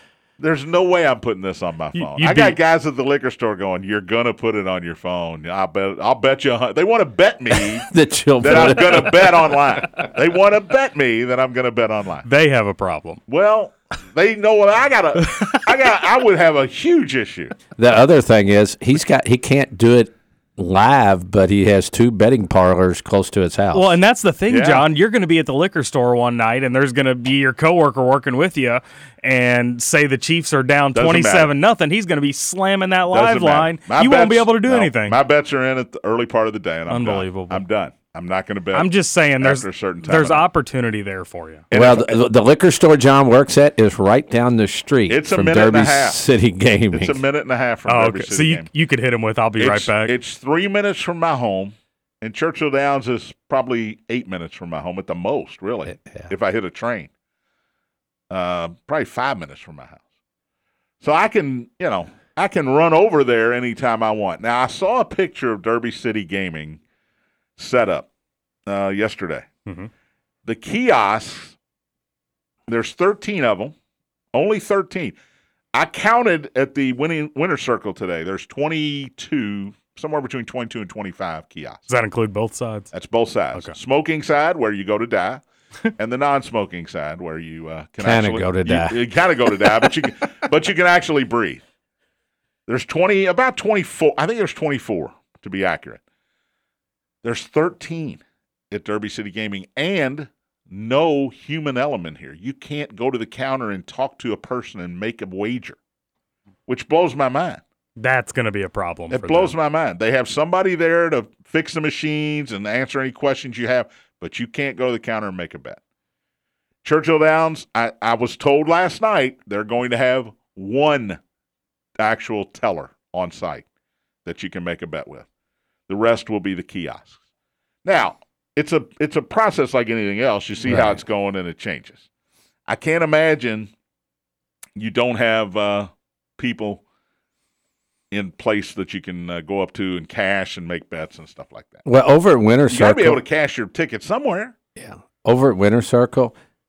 There's no way I'm putting this on my You- phone. you'd I got be- guys at the liquor store going, "You're gonna put it on your phone." I bet. I'll bet you. A hun- they want to bet me that The chill. I'm gonna bet online. They want to bet me that I'm gonna bet online. They have a problem. Well, they know what I got. to I got. I would have a huge issue. The other thing is he's got he can't do it live, but he has two betting parlors close to his house. Well, and that's the thing, Yeah. John. You're going to be at the liquor store one night, and there's going to be your coworker working with you, and say the Chiefs are down Doesn't matter. twenty-seven nothing. He's going to be slamming that live Doesn't matter. line. My you won't be bets- able to do no, anything. My bets are in at the early part of the day, and I'm done. Unbelievable. I'm done. I'm not gonna bet. I'm just saying, there's after a certain time there's of night. opportunity there for you. Well, the, the liquor store John works at is right down the street It's a from minute and Derby a half. City Gaming. It's a minute and a half from Oh, every okay. city So you game. you could hit him with, "I'll be right it's, back." It's three minutes from my home, and Churchill Downs is probably eight minutes from my home at the most, really, Yeah. if I hit a train. Uh, probably five minutes from my house. So I can, you know, I can run over there anytime I want. Now, I saw a picture of Derby City Gaming set up uh, yesterday. Mhm. The kiosks, there's 13 of them, only 13. I counted at the winning winner circle today. There's 22, somewhere between 22 and 25 kiosks. Does that include both sides? That's both sides. Okay. Smoking side where you go to die, and the non-smoking side where you uh, can Kinda actually go to you- die. You, kind of go to die, but you can- but you can actually breathe. There's 20, about 24. I think there's 24 to be accurate. There's 13 at Derby City Gaming, and no human element here. You can't go to the counter and talk to a person and make a wager, which blows my mind. That's going to be a problem. It for blows them. my mind. They have somebody there to fix the machines and answer any questions you have, but you can't go to the counter and make a bet. Churchill Downs, I, I was told last night they're going to have one actual teller on site that you can make a bet with. The rest will be the kiosks. Now, it's a it's a process like anything else. You see how Right. it's going and it changes. I can't imagine you don't have uh, people in place that you can uh, go up to and cash and make bets and stuff like that. Well, over at Winter You got to be Circle, able to cash your ticket somewhere. yeah, over at Winter Circle,